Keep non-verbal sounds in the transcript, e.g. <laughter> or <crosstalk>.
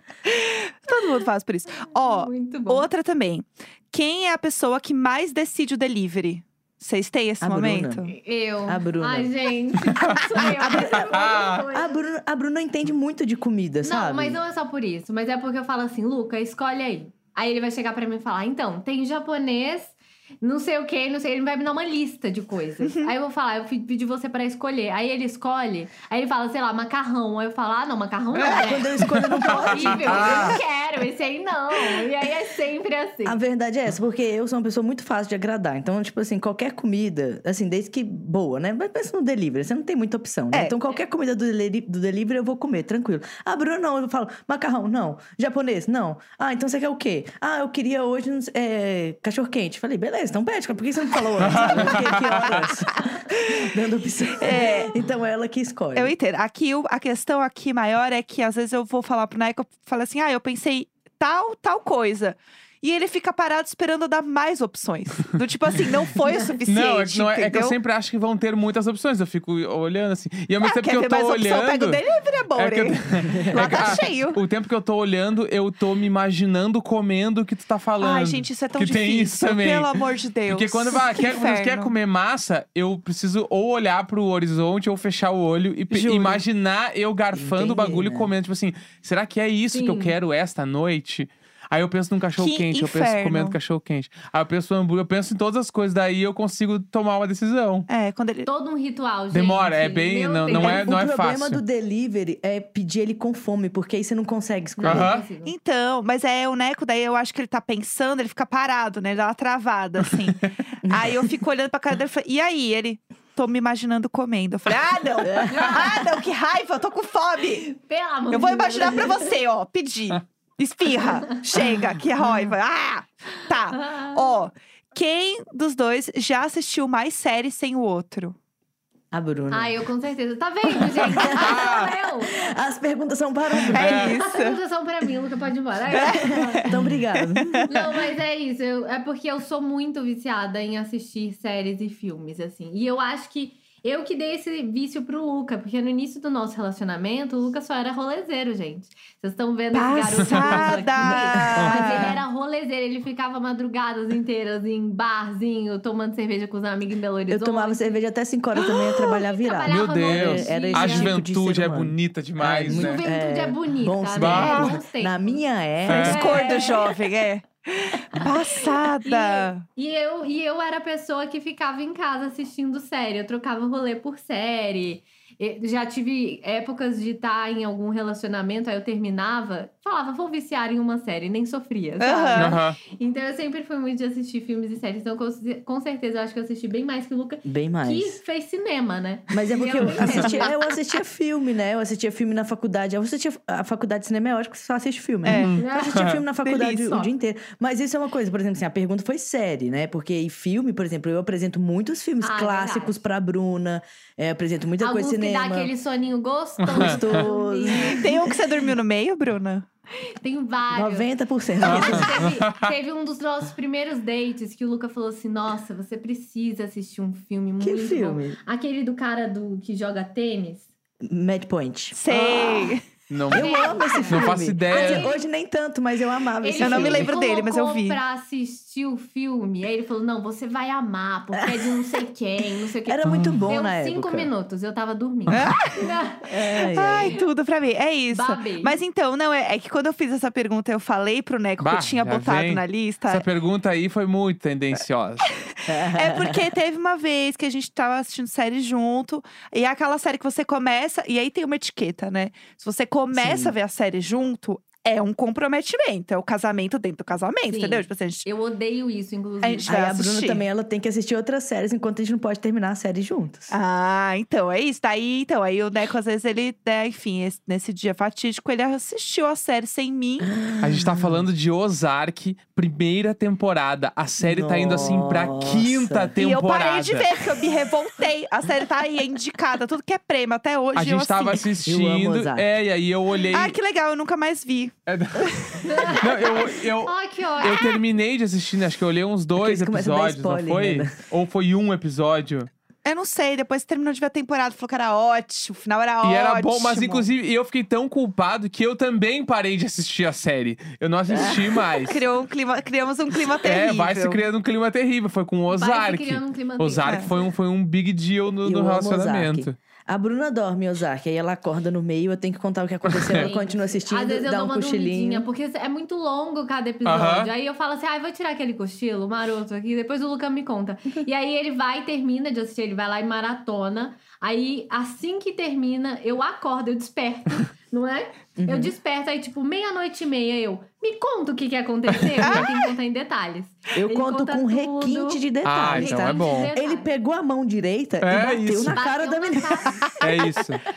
Todo mundo faz por isso. Ó, Muito bom. outra também. Quem é a pessoa que mais decide o delivery? Vocês têm esse A Bruna. momento? Eu. A Bruna. Ai, gente. <laughs> Sou eu. A Bruna, a Bruna entende muito de comida, sabe? Não, mas não é só por isso. Mas é porque eu falo assim, Luca, escolhe aí. Aí ele vai chegar pra mim e falar, então, tem japonês, não sei o que, não sei. Ele vai me dar uma lista de coisas. aí eu vou falar, eu fi- pedi você pra escolher. Aí ele escolhe, aí ele fala, sei lá, macarrão. Aí eu falo, ah, não, macarrão não, né? É, Quando eu escolho, eu não Tá posso. <laughs> horrível, eu não quero, esse aí não. E aí é sempre assim. A verdade é essa, porque eu sou uma pessoa muito fácil de agradar. Então, tipo assim, qualquer comida, assim, desde que boa, né? Mas pensa no delivery, você não tem muita opção, né? É. Então, qualquer comida do, deli- do delivery eu vou comer, tranquilo. Ah, Bruno, não, eu falo, macarrão, não. Japonês, não. Ah, então você quer o quê? Ah, eu queria hoje não sei, é, cachorro-quente. Falei, beleza, então pede, por que você não falou antes? Eu fiquei aqui <laughs> horas dando opção. É. Então, ela que escolhe. Eu entendo. Aqui, o- a questão aqui maior é que às vezes eu vou falar pro Nike, eu falo assim, ah, eu pensei tal, tal coisa. E ele fica parado esperando eu dar mais opções. Do tipo assim, não foi o suficiente, Não, é, que- não é, é que eu entendeu? sempre acho que vão ter muitas opções. Eu fico olhando assim. E ao mesmo Ah, tempo quer que eu ver tô mais olhando. opção? Pega o delivery, amor. é que eu- <laughs> Lá é que- tá ah, cheio. O tempo que eu tô olhando, eu tô me imaginando comendo o que tu tá falando. Ai, gente, isso é tão que difícil. Tem isso também. Pelo amor de Deus. Porque quando vai, Que quer, quando quer inferno. comer massa, eu preciso ou olhar pro horizonte ou fechar o olho e pe- Juro. imaginar eu garfando o Entender, bagulho e né? comendo. Tipo assim, será que é isso que eu Sim. quero esta noite? Aí eu penso num cachorro quente, eu penso inferno. comendo cachorro quente. Aí eu penso no hambúrguer, eu penso em todas as coisas, daí eu consigo tomar uma decisão. É, quando ele. Todo um ritual, gente. Demora, é bem- Meu não- Deus. não é- o problema fácil. do delivery é pedir ele com fome, porque aí você não consegue escolher. Aham. impossível. Então, mas é o Neco, daí eu acho que ele tá pensando, ele fica parado, né? Ele dá uma travada, assim. aí eu fico olhando pra cara dele e falei, e aí? Ele, tô me imaginando comendo. Eu falei, ah, não! ah, não, que raiva, eu tô com fome! Pelo amor Eu vou de Deus. imaginar pra você, ó, pedir. Espirra, chega, que raiva. Ah! Tá. Ah. Ó, quem dos dois já assistiu mais série sem o outro? A Ah, Bruna. Ai, eu com certeza. Tá vendo, gente? Ah, sou eu. As perguntas são para o Bruno. É As isso. perguntas são pra mim, o Luca pode ir <laughs> embora. Ai, Então, <laughs> obrigado. Não, mas é isso. eu- é porque eu sou muito viciada em assistir séries e filmes, assim. E eu acho que eu que dei esse vício pro Luca, porque no início do nosso relacionamento, o Luca só era rolezeiro, gente. Vocês estão vendo esse garoto Passada! aqui? Mas ele era rolezeiro, ele ficava madrugadas inteiras em barzinho, tomando cerveja com os amigos em Belo Horizonte. Eu tomava cerveja até 5 horas da manhã, trabalhar virado. Trabalhava Meu Deus, noite. Era esse a tipo de juventude ser é humano. bonita demais, Ai, né? muito Juventude é, bonita, Bons né? tempos. Bons tempos. Na minha É. época, As cor do jovem, é. Passada! E eu, e eu era a pessoa que ficava em casa assistindo série. Eu trocava rolê por série. E Já tive épocas de estar em algum relacionamento, aí eu terminava, falava, vou viciar em uma série, nem sofria, sabe? Aham. Aham. Então eu sempre fui muito de assistir filmes e séries, então com, ce- com certeza eu acho que eu assisti bem mais que o Luca, bem que mais. fez cinema, <laughs> né? Mas é porque Eu eu nem assistia, eu assistia filme, né? Eu assistia filme na faculdade. Eu assistia a faculdade de cinema é ótimo que você só assiste filme, né? É. Eu assistia <laughs> filme na faculdade Delícia. o dia inteiro. Mas isso é uma coisa, por exemplo, assim, a pergunta foi série, né? Porque em filme, por exemplo, eu apresento muitos filmes Ah, é clássicos verdade. pra Bruna. é, apresento muita Alguns coisa de que dá cinema. aquele soninho gostoso. Gostoso. Tem um que você dormiu no meio, Bruna? <laughs> Tem vários. 90%. assim, Teve, teve um dos nossos primeiros dates que o Luca falou assim: Nossa, você precisa assistir um filme muito Que bom." é filme? Aquele do cara do que joga tênis. Mad Point. Sei. Não, Eu amo esse filme. faço ideia. Assim, hoje nem tanto, mas eu amava esse Ah, é Eu não me filme. lembro dele, mas eu colocou vi. pra assistir o filme. Aí ele falou: não, você vai amar, porque é de não sei quem, não sei o que. Era muito bom Deu na cinco época. minutos, eu tava <laughs> dormindo. Ai, ai. Ai, tudo pra mim. É isso. Babei. Mas então, não, é, é que quando eu fiz essa pergunta, eu falei pro Neco que Bah, eu tinha já botado vem. na lista. Essa pergunta aí foi muito tendenciosa. É porque teve uma vez que a gente tava assistindo série junto. E é aquela série que você começa. E aí tem uma etiqueta, né? Se você começa Sim. a ver a série junto, é um comprometimento. É o casamento dentro do casamento, Sim. entendeu? Tipo assim, a gente- Eu odeio isso, inclusive. A gente tá- vai Aí a Bruna assistir. também, ela tem que assistir outras séries, enquanto a gente não pode terminar a série juntos. Ah, então é isso. Daí, então, aí o Neco, às vezes, ele, né, enfim, esse- nesse dia fatídico, ele assistiu a série sem mim. A gente tá falando de Ozark, primeira temporada. A série tá indo assim pra Nossa. quinta temporada. E eu parei de ver, porque eu me revoltei. A série tá aí, é indicada, tudo que é prêmio. Até hoje A <laughs> eu gente assim. tava assistindo. Eu amo Ozark. é, e aí eu olhei. Ah, que legal, eu nunca mais vi. Não, eu, eu, Ai, que ódio. Ah. eu terminei de assistir, né? Acho que eu olhei É uns dois Aqueles que começam a dar episódios, não spoiler, foi? né? Ou foi um episódio. Eu não sei, depois que terminou de ver a temporada, falou que era ótimo, o final era ótimo. E era bom, mas inclusive eu fiquei tão culpado que eu também parei de assistir a série. Eu <laughs> não assisti mais. Criou um clima, criamos um clima É, terrível. vai se criando um clima terrível. Foi com Vai se Ozark. criando um clima Ozark terrível. foi um, foi um big deal no, Eu no amo relacionamento. Ozark. A Bruna dorme em Ozark, aí ela acorda no meio, Então, eu tenho que contar o que aconteceu, ela Sim. continua assistindo, Às vezes eu dá dou um uma dormidinha, cochilinho. porque é muito longo cada episódio. Aham. Aí eu falo assim, ai, vou tirar aquele cochilo maroto aqui, depois o Luca me conta. e aí ele vai e termina de assistir, ele vai lá e maratona. Aí, assim que termina, eu acordo, eu desperto, <laughs> não é? Uhum. Eu desperto, aí tipo, meia-noite e meia, eu, me conta o que, que aconteceu, já tem que contar em detalhes. Eu Ele conto conta com um tudo. requinte de Ah, detalhes, então tá? é bom. Requinte de Ele detalhes. pegou a mão direita É e bateu isso. na Bateu cara na da menina. É <laughs> isso.